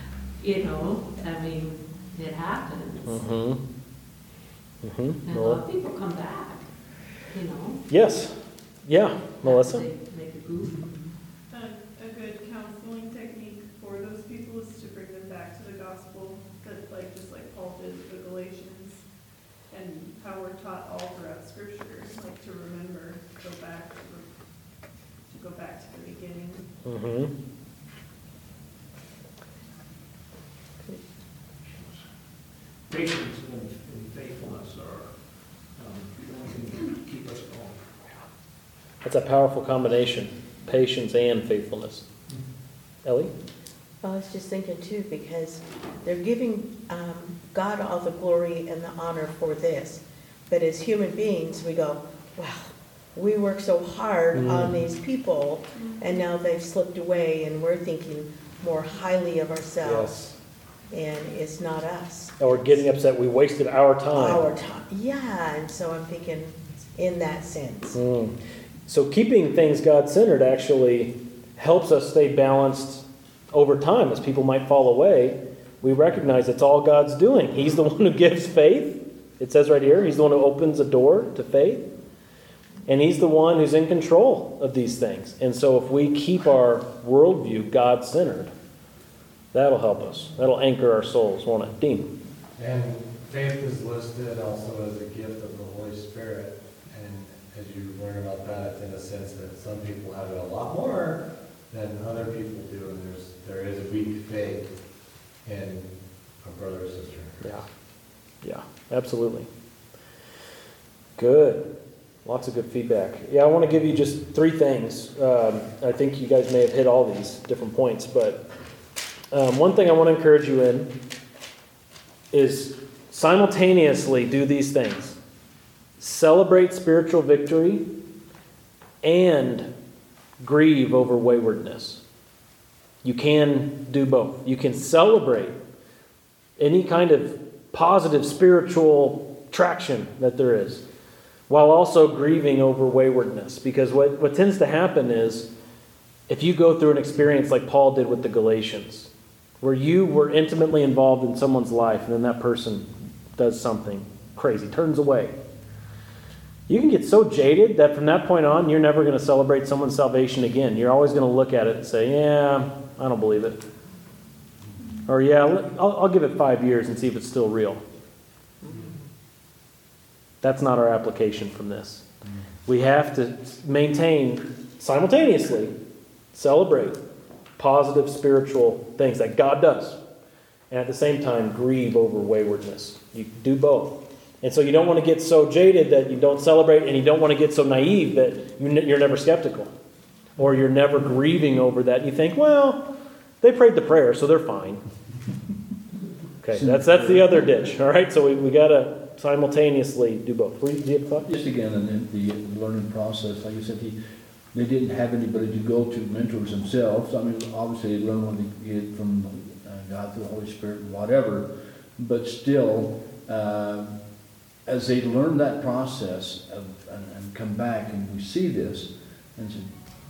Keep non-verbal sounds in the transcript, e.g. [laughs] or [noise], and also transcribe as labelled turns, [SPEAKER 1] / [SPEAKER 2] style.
[SPEAKER 1] You know, I mean, it happens.
[SPEAKER 2] Mm-hmm. Mm-hmm.
[SPEAKER 1] And a lot of people come back, you know.
[SPEAKER 2] Yes, yeah, Melissa?
[SPEAKER 1] They make a goof.
[SPEAKER 3] A, a good counseling technique for those people is to bring them back to the gospel, that like, just like Paul did with the Galatians, and how we're taught all throughout scripture, like to remember, go back, to, re- to go back to the beginning.
[SPEAKER 2] Mm-hmm.
[SPEAKER 4] Patience and and faithfulness are, um, the only thing that keep us going.
[SPEAKER 2] That's a powerful combination, patience and faithfulness. Ellie?
[SPEAKER 5] I was just thinking too, because they're giving um, God all the glory and the honor for this. But as human beings, we go, wow, we work so hard on
[SPEAKER 2] Mm.
[SPEAKER 5] these people, and now they've slipped away, and we're thinking more highly of ourselves, and it's not us.
[SPEAKER 2] Or getting upset, we wasted our time.
[SPEAKER 5] Our time, yeah, and so I'm thinking in that sense.
[SPEAKER 2] Mm. So keeping things God-centered actually helps us stay balanced over time. As people might fall away, we recognize it's all God's doing. He's the [laughs] one who gives faith. It says right here, He's the one who opens a door to faith. And He's the one who's in control of these things. And so if we keep our worldview God-centered, that'll help us. That'll anchor our souls, won't it? Dean?
[SPEAKER 6] And faith is listed also as a gift of the Holy Spirit. And as you learn about that, it's in a sense that some people have it a lot more than other people do. And there's, there is weak faith in a brother or sister.
[SPEAKER 2] Yeah. Yeah, absolutely. Good. Lots of good feedback. Yeah, I want to give you just three things. Um, I think you guys may have hit all these different points, but um, one thing I want to encourage you in is simultaneously do these things celebrate spiritual victory and grieve over waywardness. You can do both. You can celebrate any kind of positive spiritual traction that there is, while also grieving over waywardness. Because what, what tends to happen is if you go through an experience like Paul did with the Galatians, where you were intimately involved in someone's life and then that person does something crazy, turns away. You can get so jaded that from that point on, you're never going to celebrate someone's salvation again. You're always going to look at it and say, Yeah, I don't believe it. Or, yeah, I'll, I'll give it five years and see if it's still real. That's not our application from this. We have to maintain simultaneously, celebrate positive spiritual things that God does, and at the same time grieve over waywardness. You do both. And so you don't want to get so jaded that you don't celebrate, and you don't want to get so naive that you're never skeptical, or you're never grieving over that. You think, well, they prayed the prayer, so they're fine. Okay, that's that's the other ditch. All right, so we, we got to simultaneously do both. Were Do you have?
[SPEAKER 7] Just again, then the learning process, like you said, he, they didn't have anybody to go to, mentors themselves. I mean, obviously, they learned what they get from uh, God through the Holy Spirit, whatever. But still, uh, as they learn that process of, and, and come back and we see this, and said,